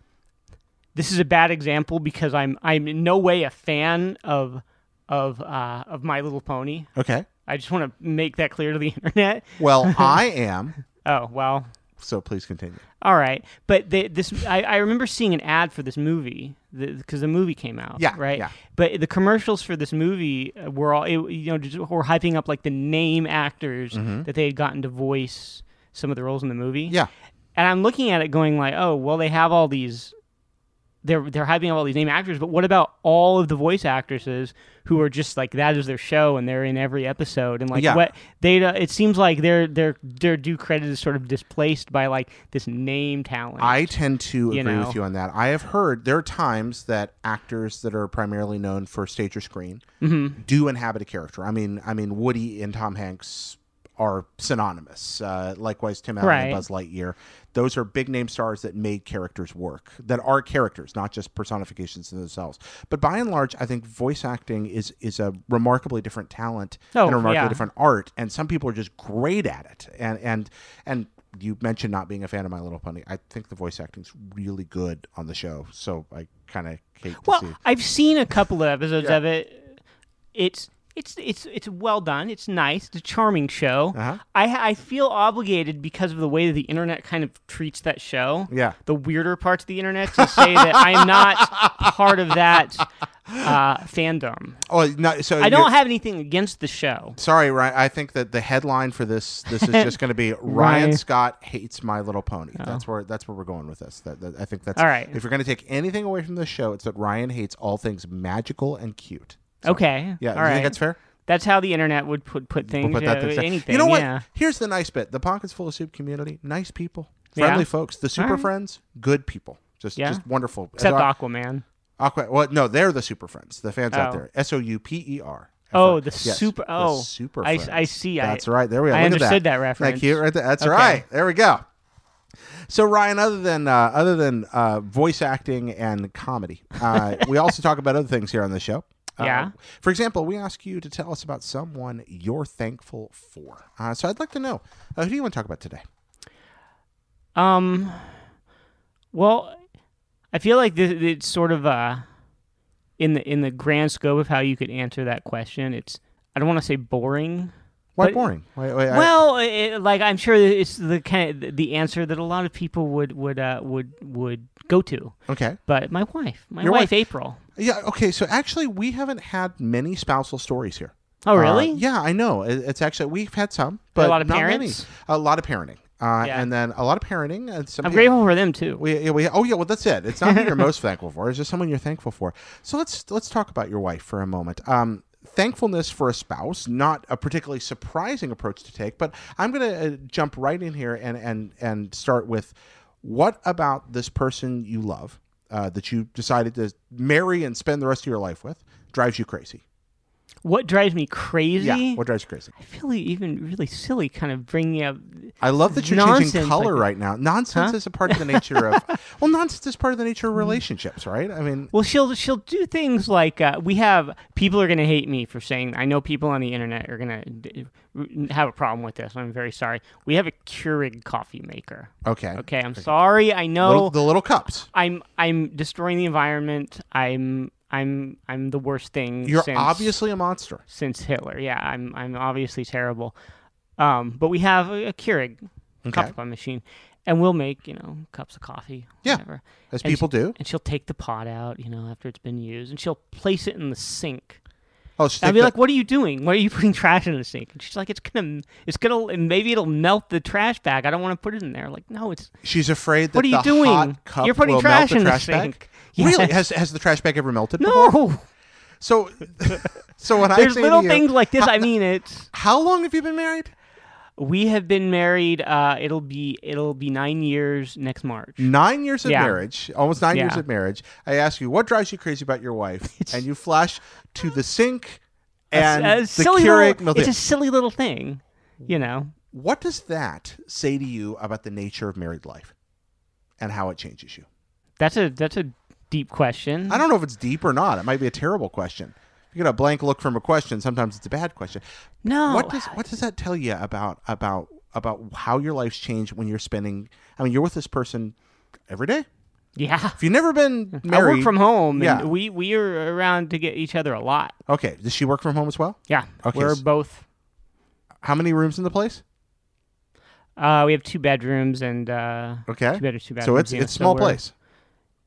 this is a bad example because I'm I'm in no way a fan of of uh, of My Little Pony. okay. I just want to make that clear to the internet. Well, I am. Oh well, So please continue. all right. But they, this, I, I remember seeing an ad for this movie because the, movie came out. Yeah, right. yeah. But the commercials for this movie uh, were all it, you know just were hyping up like the name actors that they had gotten to voice some of the roles in the movie. Mm-hmm. Yeah. and I'm looking at it going like, oh, well, they have all these, they're they're having all these name actors, but what about all of the voice actresses who are just like that is their show and they're in every episode and like Yeah. what they uh, it seems like their their their due credit is sort of displaced by like this name talent. I tend to agree You know. with you on that. I have heard there are times that actors that are primarily known for stage or screen Mm-hmm. do inhabit a character. I mean, I mean Woody and Tom Hanks are synonymous. Uh, likewise, Tim Allen and Right. Buzz Lightyear. Those are big name stars that made characters work, that are characters, not just personifications in themselves. But by and large, I think voice acting is is a remarkably different talent Oh, and a remarkably yeah. different different art and some people are just great at it and and and you mentioned not being a fan of my little pony i think the voice acting's really good on the show so i kind of hate to see Well, I've seen a couple of episodes of it. It's it's it's it's well done. It's nice. It's a charming show. Uh-huh. I I feel obligated because of the way that the internet kind of treats that show. Yeah. the weirder parts of the internet to say that I am not part of that uh, fandom. oh no so I don't have anything against the show. sorry ryan i think that the headline for this this is just going to be ryan Ryan. scott hates my little pony Oh. that's where that's where we're going with this that, that- i think that's All right. if you're going to take anything away from the show it's that ryan hates all things magical and cute Okay. yeah All do you right. think that's fair That's how the internet would put put things. We'll put that uh, to the side. anything. You know what? Yeah. Here's the nice bit: the pockets full of soup community, nice people, Yeah. friendly folks. The super Alright. friends, good people, just Yeah. just wonderful. Except As our- Aquaman. Aqua. Well, no, they're the super friends. The fans out Oh. there. S O U P E R. Oh, the Yes, super. the Oh, super I, friends. I see. I- That's right. There we go. I Look at understood that Thank reference. you. Right there. That's right. There we go. So Ryan, other than uh, other than uh, voice acting and comedy, uh, we also talk about other things here on the show. Uh, Yeah. For example, we ask you to tell us about someone you're thankful for. Uh, so I'd like to know uh, who do you want to talk about today? Um. Well, I feel like this, it's sort of uh, in the in the grand scope of how you could answer that question. It's I don't want to say boring. Why But- boring? Why, why, I- well, it, like I'm sure that it's the kind of the answer that a lot of people would would uh, would would go to. okay. But my wife, my Your wife, wife. April. Yeah. Okay. So actually, we haven't had many spousal stories here. Oh, Uh, really? yeah, I know. It- It's actually we've had some, but a lot of not parents? many. A lot of parenting, uh, Yeah. and then a lot of parenting. And some I'm people- grateful for them too. We, yeah, we, oh yeah, well that's it. It's not who you're most thankful for. It's just someone you're thankful for. So let's let's talk about your wife for a moment. Um, thankfulness for a spouse, not a particularly surprising approach to take, but I'm gonna uh, jump right in here and and and start with what about this person you love uh, that you decided to marry and spend the rest of your life with drives you crazy? What drives me crazy? Yeah, what drives you crazy? I feel even really silly, kind of bringing up. I love that you're changing Nonsense, color like- right now. Nonsense Huh? Mm. is a part of the nature of well, nonsense is part of the nature of relationships, right? I mean, Well, she'll she'll do things like uh, we have people are going to hate me for saying I know people on the internet are going to d- have a problem with this. I'm very sorry. We have a Keurig coffee maker. okay, Okay, I'm sorry. I know Little, the little cups. I'm I'm destroying the environment. I'm I'm I'm the worst thing. You're since, obviously a monster. since Hitler. Yeah, I'm I'm obviously terrible. Um, but we have a, a Keurig coffee pot machine, and we'll make you know cups of coffee. Yeah. Whatever. As And people do. And she'll take the pot out, you know, after it's been used, and she'll place it in the sink. Oh, she'll And I'll take be the- like, "What are you doing? Why are you putting trash in the sink?" And she's like, "It's gonna, it's gonna, and maybe it'll melt the trash bag. I don't want to put it in there." Like, no, it's she's afraid that what are you the doing? hot cup You're putting will melt trash in the the trash bag. sink. Yes. Really? Has has the trash bag ever melted? before? no. So, so when I There's say little to you, things like this. I mean, it's how long have you been married? we have been married. Uh, it'll be it'll be nine years next March. Nine years of Yeah. marriage, almost nine years Yeah. of marriage. I ask you, what drives you crazy about your wife? and you flash to the sink and A- a the uh, silly Keurig little, melted. it's a silly little thing, you know. What does that say to you about the nature of married life and how it changes you? That's a that's a deep question. I don't know if it's deep or not. It might be a terrible question. If you get a blank look from a question, sometimes it's a bad question. know. What does what does that tell you about about about how your life's changed when you're spending? I mean, you're with this person every day. yeah. If you've never been I married, work from home, Yeah. and we we are around to get each other a lot. Okay, does she work from home as well? Yeah, Okay, we're s- both. How many rooms in the place? Uh, we have two bedrooms and uh, Okay, two bedrooms, two bathrooms. so it's yeah, it's small we're- place,